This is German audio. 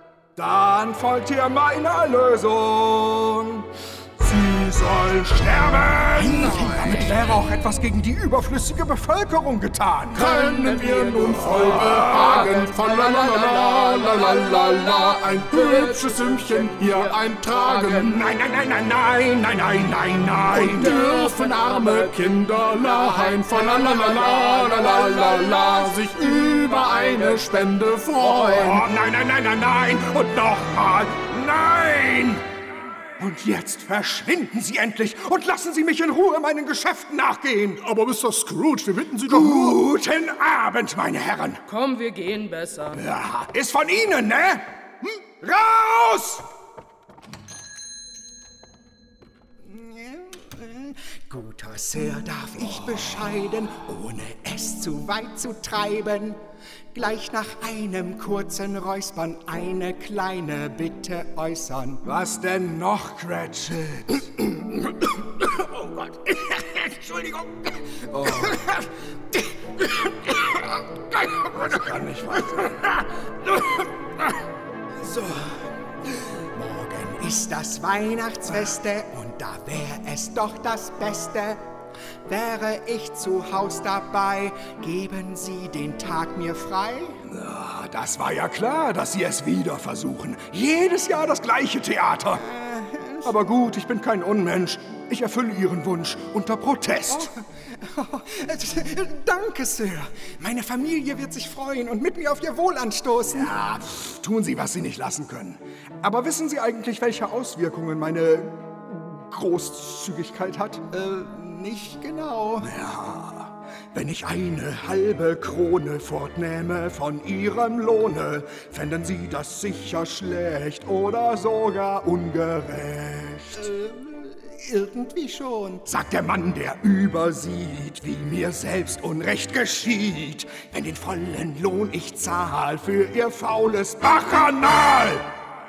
Dann folgt hier meiner Lösung. Sie soll sterben. Damit wäre auch etwas gegen die überflüssige Bevölkerung getan. Können wir nun voll behagen, falalalalalalalala, ein hübsches Sümmchen hier eintragen. Nein, nein, nein, nein, nein, nein, nein, nein, nein. Dürfen arme Kinderlein, falalalalalalalala, sich über eine Spende freuen. Oh, nein, nein, nein, nein, nein. Und nochmal. Nein. Und jetzt verschwinden Sie endlich und lassen Sie mich in Ruhe meinen Geschäften nachgehen. Ah, Aber Mr. Scrooge, wir bitten Sie doch nur... Guten Abend, meine Herren. Komm, wir gehen besser. Ja, ist von Ihnen, ne? Hm? Raus! Guter Sir, darf ich bescheiden, ohne es zu weit zu treiben? Gleich nach einem kurzen Räuspern eine kleine Bitte äußern. Was denn noch, Cratchit? Oh Gott, Entschuldigung. Das kann nicht wahr Morgen ist das Weihnachtsfeste und da wär es doch das Beste. Wäre ich zu Haus dabei, geben Sie den Tag mir frei? Ah, Das war ja klar, dass Sie es wieder versuchen. Jedes Jahr das gleiche Theater. Aber gut, ich bin kein Unmensch. Ich erfülle Ihren Wunsch unter Protest. Danke, Sir. Meine Familie wird sich freuen und mit mir auf ihr Wohl anstoßen. Ah, pff, tun Sie, was Sie nicht lassen können. Aber wissen Sie eigentlich, welche Auswirkungen meine Großzügigkeit hat? Äh, Nicht genau. Wenn ich eine halbe Krone fortnähme von Ihrem Lohne, fänden Sie das sicher schlecht oder sogar ungerecht. Irgendwie schon. Sagt der Mann, der übersieht, wie mir selbst Unrecht geschieht, wenn den vollen Lohn ich zahl für Ihr faules Bacchanal.